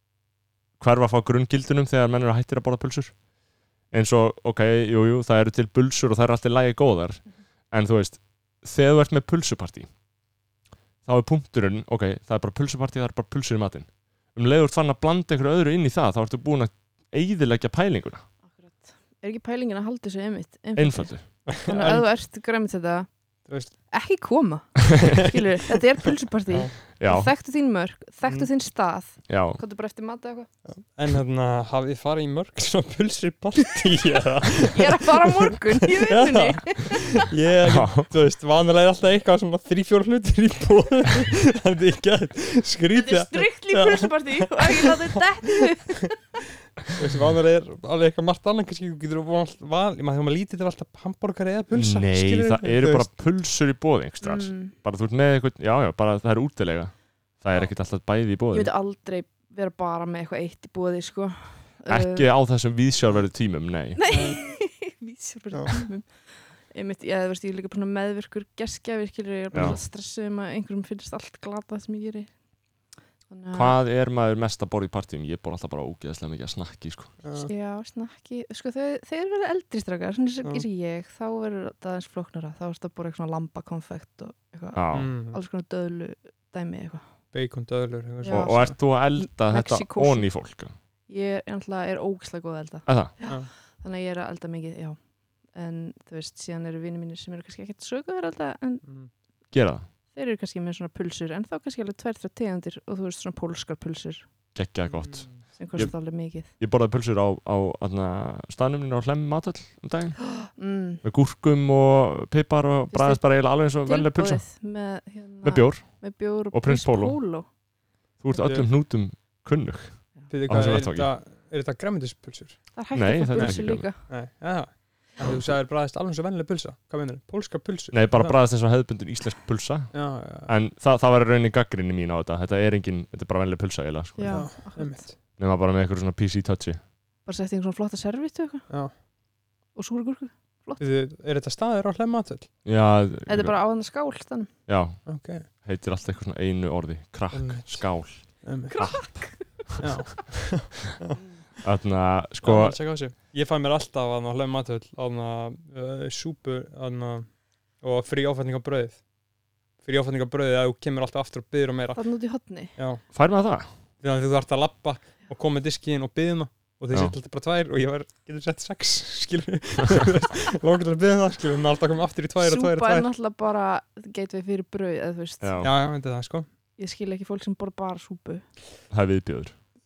hverfa frá grunngildunum þegar menn eru hættir að borða pulsur eins og, ok, jú, jú, það eru til pulsur og það eru alltaf lægi góðar en þú veist, þegar þú ert með pulsupartí þá er punkturinn, ok, það er bara pulsupartí, það er bara pulsur í matinn um leiður þú ert fann að blanda einhverju öðru inn í það þá ertu búin að eigðilegja pælinguna Akkurat. er ekki pælingin að halda þessu einmitt einfaldu einföldu? þannig að ef þú ert græmið þetta þú veist ekki koma, skilur, þetta er pulsupartí Já. já, Mm. þekktu þín mörg, þekktu þín stað já, hvað bara eftir mat eða en hérna, hafið þið farið í mörg svona pulsri partí eða eitthvað ég er að fara á morgun, ég veit henni ég er ekki já, þú veist, vanilega er alltaf eitthvað svona þrý-fjór hlutir í bóðum þannig ég get þetta er skrítið striktli Já. pulsupartí og ekki láta þetta detti þig. þú veist, vanilega er alveg eitthvað margt annað kannski þú getur von alltaf val maður þegar maður lítið til alltaf hambúrgar eða pulsa nei, skilurðu? það eru Þú bara veist, pulsur í bóði einhverstaðar, Mm. bara þú ert með eitthvað já, já, bara það er útilega það er ekkert alltaf bæði í ég bóði myndi aldrei vera bara með eitthvað eitt í bóði sko. ekki á þessum viðsjárverðu tímum, nei vísur bara tímum einmitt, já, þú veist, ég er líka bara svona meðvirkur geskjafir, skilur, ég er bara Já. svona stressuð um að einhverjum finnst allt glata sem ég geri Þannig að- Hvað er maður mest að borða í partíum? Ég bor alltaf bara ógeðslega mikið að snakki sko. Já. Já, snakki, sko þau, þeir verða eldri strákar, svona sem Já. eins og ég, þá verður það aðeins flóknara, þá ertu að bora eitthvað svona lambakonfekt og eitthvað, Já. mm, alls konar döðlu dæmi eitthvað. Bacon döðlur eitthvað Já. og, svona. og ert þú að elda þetta Mexíkósúpa. onni fólk? Ég er náttúrulega, er ógislega góð að elda, Er það? þannig að ég er að elda mikið, já, en þú veist, síðan eru vinir mínir sem eru kannski ekkert sögur að elda, en Mm. Gera það? þeir eru kannski með svona pulsur, en þá kannski alveg tvær, þrjá tegundir og þú veist svona pólskar pulsur Gekkja Mm. gott. sem kostar alveg mikið. Ég borðaði pulsur á, á aðna, staðnumninu á hlemm matöll um daginn. Mm. Með gúrkum og pipar og Fyrst bræðast bara eiginlega alveg eins og velja pulsa. Tilboðið Með, hérna, Með bjór. með bjór og, Og Prins Póló. Þú ert Þetta er- öllum hnútum kunnug. Á Fyrir hvað, þessum er vettvangi. þetta, er þetta græmitispulsur? Það er hægt Nei, að þetta fá er pulsur ekki líka. Nei, já, en þú sagðir bræðist alveg svo vennileg pulsa Hvað meinar, pólska pulsur? Nei, bara Já. bræðast eins og hefðbundin íslensk pulsa. Já, já, já, En það, það var raunin gaggrinni mín á þetta. Þetta er engin, þetta er bara venlega pulsa eiginlega. Sko. Já, Já, akkurat. einmitt Nefna bara með eitthvað svona PC touchi. bara setja einhvern svona flotta servitu eitthvað Já. og súra gúrku Bíddu, Er þetta staðir á hlæma aðtöld? Já, þetta er bara á þannig skál stann já, Ok, heitir alltaf eitthvað svona einu orði. Krakk, Einmitt. skál. einmitt Já, Þannig sko, sko Ég fæ mér alltaf að hlæma aðtöld á hana eh, súpu hana, og frí áfætninga bröðið frí áfætninga bröðið að þú kemur alltaf aftur og byður og Ah. meira þannig út í hotni Já, fær maður það? þannig að þú þarft að lappa og koma með diskiðin og byðum og þeir Já. setja alltaf bara tvær og ég var, getur sett sex skilur langar til að byða það skilur en alltaf komum aftur í tvær og tvær og súpa er tvær náttúrulega bara geit við fyrir brauð eða þú veist Já, Já, já, veitir það sko ég skil ekki fólk sem borða bara súpu það er viðbjöður.